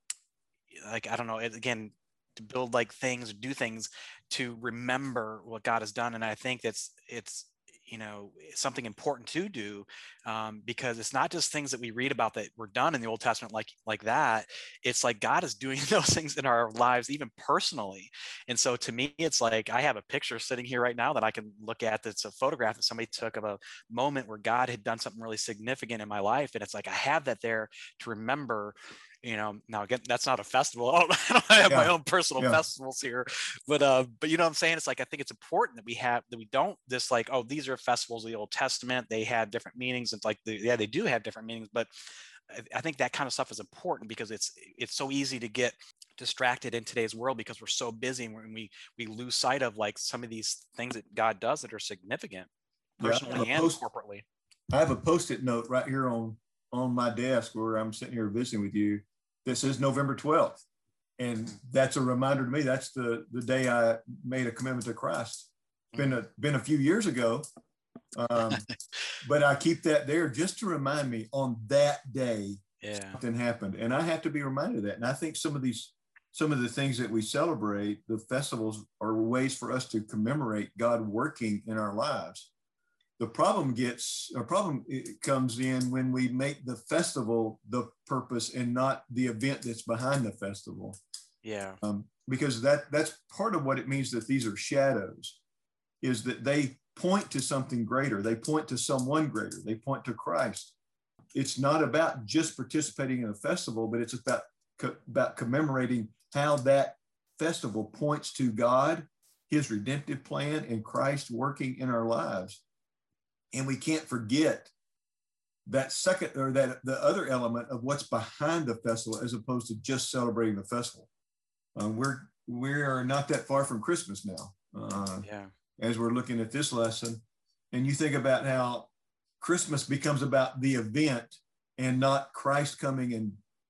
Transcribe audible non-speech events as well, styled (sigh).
like I don't know. It, again, to build like things, do things to remember what God has done, and I think that's it's you know something important to do um, because it's not just things that we read about that were done in the old testament like like that. It's like god is doing (laughs) those things in our lives even personally. And so to me it's like i have a picture sitting here right now that i can look at that's a photograph that somebody took of a moment where god had done something really significant in my life and it's like i have that there to remember you know now again that's not a festival. (laughs) I don't, I don't have yeah. my own personal yeah. festivals here but uh but you know what i'm saying? It's like i think it's important that we have that we don't just like oh these are festivals of the old testament. They have different meanings it's like the, yeah they do have different meanings but I, I think that kind of stuff is important because it's it's so easy to get distracted in today's world because we're so busy and we we lose sight of like some of these things that god does that are significant personally yeah, and post, corporately. I have a post-it note right here on on my desk where I'm sitting here visiting with you that says November 12th. And that's a reminder to me. That's the, the day I made a commitment to Christ. Been a, been a few years ago, um, (laughs) but I keep that there just to remind me on that day yeah. something happened, and I have to be reminded of that. And I think some of these, some of the things that we celebrate, the festivals, are ways for us to commemorate God working in our lives the problem gets a problem comes in when we make the festival the purpose and not the event that's behind the festival. Yeah. Um, because that that's part of what it means that these are shadows is that they point to something greater. They point to someone greater. They point to christ. It's not about just participating in a festival but it's about about commemorating how that festival points to god his redemptive plan and christ working in our lives and we can't forget that second or that the other element of what's behind the festival as opposed to just celebrating the festival. Um, we're we are not that far from Christmas now. Uh, yeah. as we're looking at this lesson. And you think about how Christmas becomes about the event and not Christ coming and